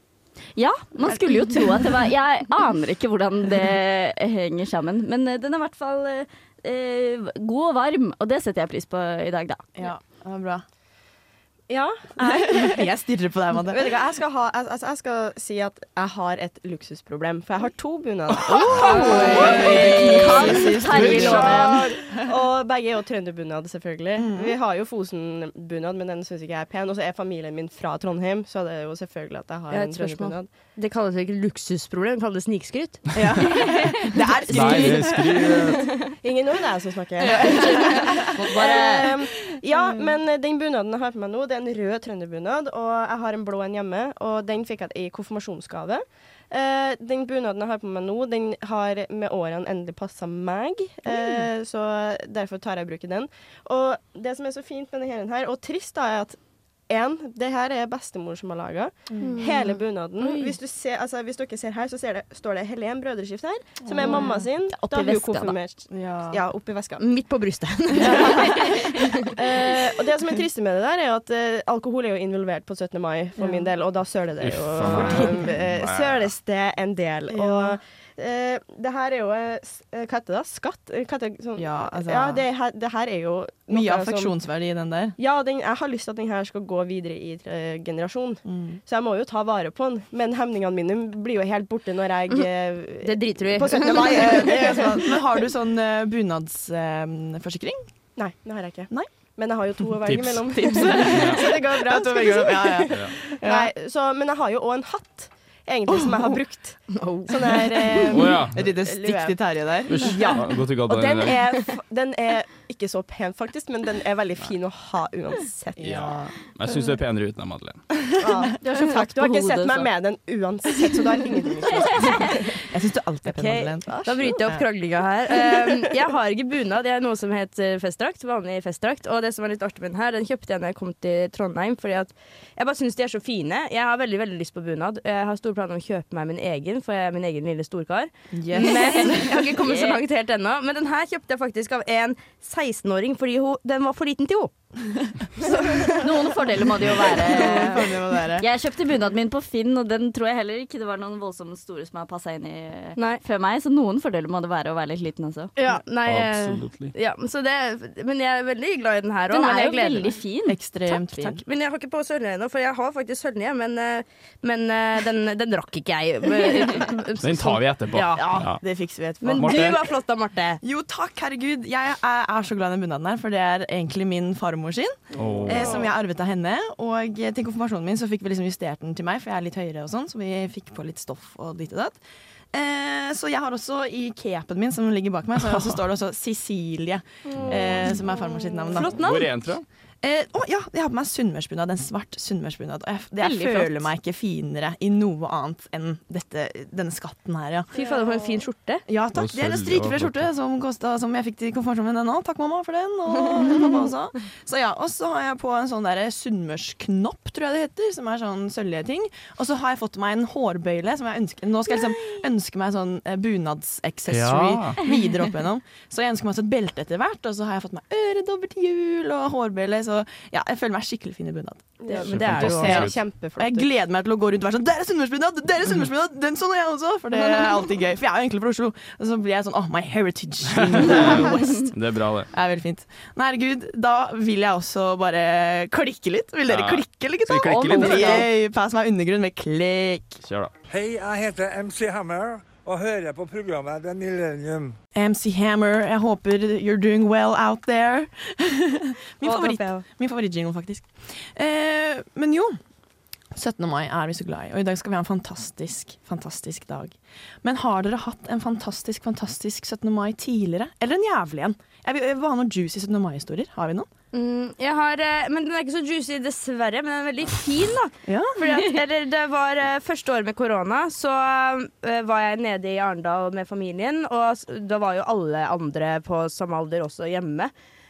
Ja, man skulle jo tro at det var Jeg aner ikke hvordan det eh, henger sammen, men eh, den er i hvert fall eh, eh, god og varm, og det setter jeg pris på i dag, da. Ja, det var bra. Ja, Jeg stirrer på deg, Madde. Vet du hva, jeg skal, ha, jeg, altså, jeg skal si at jeg har et luksusproblem, for jeg har to bunader. Kan Terje love en? Og begge er jo trønderbunad, selvfølgelig. Vi har jo Fosen-bunad, men den syns ikke jeg er pen. Og så er familien min fra Trondheim, så det er jo selvfølgelig at jeg har Jeg har en et spørsmål. trønderbunad. Det kalles ikke luksusproblem, det kalles snikskryt. Det er Nei, det skriver Ingen nordmenn er det som snakker. Um, ja, men den bunaden jeg har på meg nå, det er en rød trønderbunad, og jeg har en blå en hjemme, og den fikk jeg i konfirmasjonsgave. Eh, den bunaden jeg har på meg nå, den har med årene endelig passa meg, eh, så derfor tar jeg i bruk i den. Og det som er så fint med denne her- her, og trist, da, er at en, det her er bestemor som har laga. Hele bunaden. Hvis, du ser, altså, hvis dere ser her, så ser det, står det Helen Brødreskift her, som er mamma sin. oppi Da har hun veska, da. konfirmert. Ja. Ja, oppi veska. Midt på brystet. Eh, og det som er triste med det der, er at eh, alkohol er jo involvert på 17. mai for min del, og da søler det jo. Uff, faen. Eh, søles det en del. Og eh, det her er jo eh, s- eh, Hva heter det? da? Skatt? Eh, Hva heter det? Sånn, Ja, altså, ja, det, her, det her er jo noe mye som- affeksjonsverdi i den der. Ja, den, jeg har lyst til at den her skal gå videre i eh, generasjon, Mm. så jeg må jo ta vare på den. Men hemningene mine blir jo helt borte når jeg eh, Det driter du i. På 17. mai. eh, Det er sånn. Men har du sånn eh, bunadsforsikring? Nei, det har jeg ikke. Nei. Men jeg har jo to å velge Tips. mellom. så det går bra. skal du si. ja, ja. Nei, så, men jeg har jo òg en hatt, egentlig, som jeg har brukt. Sånn Å der eh, ja. Oh. Et lite stikk til Terje der. Usch. Godt du ga Og på eh, den den. i dag. er, f- den er ikke så pen, faktisk, men den er veldig fin å ha uansett. Ja. Jeg syns du er penere uten deg, Madeleine. Ja. Du har så Takk, flott du har på ikke hodet. sett meg så. med den uansett, så du har ingenting å si. Jeg syns du alltid er pen, Ok, Madeleine. Da bryter jeg opp kranglinga her. Um, jeg har ikke bunad, jeg er noe som heter festdrakt. Vanlig festdrakt. Og det som er litt artig med den her, den kjøpte jeg da jeg kom til Trondheim. Fordi at jeg bare syns de er så fine. Jeg har veldig veldig lyst på bunad. Jeg har store planer om å kjøpe meg min egen, for jeg er min egen lille storkar. Yes. Men jeg har ikke kommet så langt helt ennå. Men den her kjøpte jeg faktisk av en 16-åring fordi hun, den var for liten til henne. Noen fordeler må det jo være. Føler jeg med dere. Jeg kjøpte bunaden min på Finn, og den tror jeg heller ikke det var noen voldsomt store som har passa inn i eh, Nei. før meg, så noen fordeler må det være å være litt liten også. Ja, nei, eh, Absolutely. ja, så det, men jeg er veldig glad i den her òg. Den men er jeg jo gleder meg. veldig fin. Ekstremt fin. Takk. Men jeg har ikke på sølje ennå, for jeg har faktisk sølje, men, eh, men eh, den, den rakk ikke jeg. Den tar vi etterpå. Ja. Ja. Det fikser vi etterpå. Men Marte? du var flott da, Marte. jo takk, herregud. Jeg er, er så glad i den bunaden her, for det er egentlig min farmor sin. Åh. Eh, som jeg arvet av henne. Og eh, til konfirmasjonen min så fikk vi liksom justert den til meg, for jeg er litt høyere og sånn, så vi fikk på litt stoff og ditt og datt. Eh, så jeg har også i capen min, som ligger bak meg, så, så står det også Cecilie. Eh, som er farmor sitt navn. Da. Flott Hvor navn. er den fra? Eh, å, ja, jeg har på meg sunnmørsbunad. En svart sunnmørsbunad. Og jeg, det, jeg Veldig flott. føler meg ikke finere i noe annet enn dette, denne skatten her, ja. Fy fader, for en fin skjorte. Ja takk. Det er en strikefri skjorte som, kostet, som jeg fikk til konfirmasjonen min ennå. Takk, mamma, for den. Og pappa også. Så ja, og så har jeg på en sånn derre sunnmørsknopp, tror jeg det heter, som er sånn sølje ting. Og så har jeg fått meg en hårbøyle som jeg ønsker Nå skal jeg liksom ønske meg sånn eh, bunadsaccessory Ja. videre opp igjennom. Så jeg ønsker meg også et belte etter hvert, og så har jeg fått meg øredobber til jul og hårbøyle, så ja, jeg føler meg skikkelig fin i bunad. Det, men det er jo Kjempe- Ja. Du ser Og jeg kjempeflott ut. gleder meg til å gå rundt og være sånn Der er sunnmørsbunad! Der er sunnmørsbunad! Den så jeg også! For det er alltid gøy. For jeg er jo egentlig fra Oslo. Og så blir jeg sånn Oh, my heritage in the West. Det er bra, det. Det er veldig fint. Nei, herregud, da vil jeg også bare klikke litt. Vil dere Ja. klikke, eller Skal vi gutta? klikke litt, eller? Yay, pass meg undergrunn med klikk. Kjør, da. Hei, jeg heter MC Hammer og hører på programmet The Millennium. MC Hammer, jeg håper you're doing well out there. Min Å, favoritt. det håper jeg også. Min favorittjingle, faktisk. Eh, men jo. 17. mai er vi så glad i, og i dag skal vi ha en fantastisk, fantastisk dag. Men har dere hatt en fantastisk, fantastisk 17. mai tidligere? Eller en jævlig en? Jeg vil jeg vil ha noen juicy 17. mai-historier. Har vi noen? Mm, jeg har, eh, men den er ikke så juicy, dessverre, men den er veldig fin, da. Ja. Fordi at, eller, det var eh, første året med korona, så eh, var jeg nede i Arendal med familien. Og s- da var jo alle andre på samme alder også hjemme.